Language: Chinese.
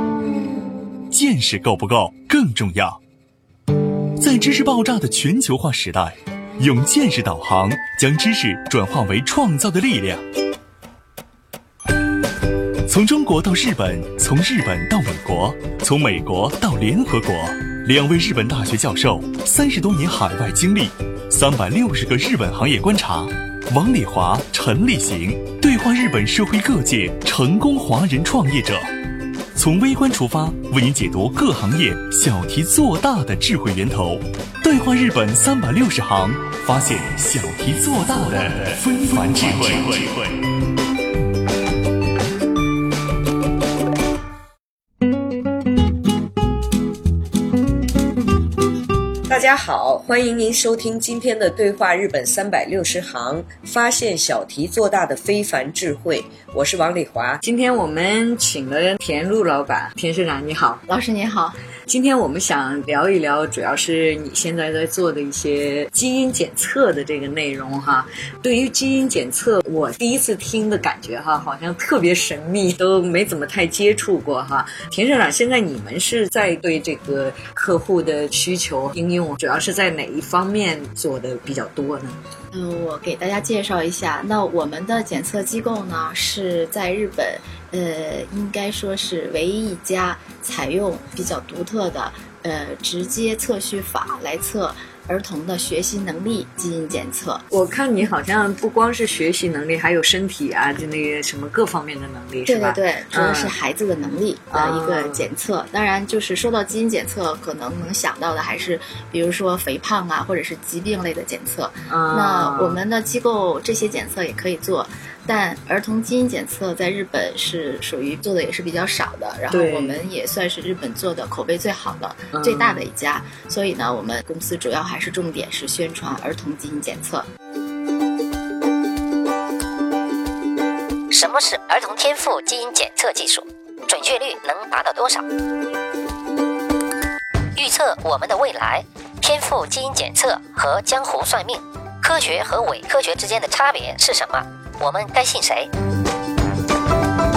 见识够不够更重要。在知识爆炸的全球化时代，用见识导航，将知识转化为创造的力量。从中国到日本，从日本到美国，从美国到联合国，两位日本大学教授，三十多年海外经历，三百六十个日本行业观察。王礼华、陈立行对话日本社会各界成功华人创业者，从微观出发，为您解读各行业小题做大的智慧源头。对话日本三百六十行，发现小题做大的非凡智慧。大家好，欢迎您收听今天的对话日本三百六十行，发现小题做大的非凡智慧。我是王丽华，今天我们请了田路老板，田社长你好，老师你好。今天我们想聊一聊，主要是你现在在做的一些基因检测的这个内容哈。对于基因检测，我第一次听的感觉哈，好像特别神秘，都没怎么太接触过哈。田社长，现在你们是在对这个客户的需求应用，主要是在哪一方面做的比较多呢？嗯，我给大家介绍一下，那我们的检测机构呢是在日本，呃，应该说是唯一一家采用比较独特的，呃，直接测序法来测。儿童的学习能力基因检测，我看你好像不光是学习能力，还有身体啊，就那个什么各方面的能力，是吧？对对对，主要是孩子的能力的一个检测。当然，就是说到基因检测，可能能想到的还是，比如说肥胖啊，或者是疾病类的检测。那我们的机构这些检测也可以做。但儿童基因检测在日本是属于做的也是比较少的，然后我们也算是日本做的口碑最好的、最大的一家，所以呢，我们公司主要还是重点是宣传儿童基因检测。什么是儿童天赋基因检测技术？准确率能达到多少？预测我们的未来，天赋基因检测和江湖算命，科学和伪科学之间的差别是什么？我们该信谁？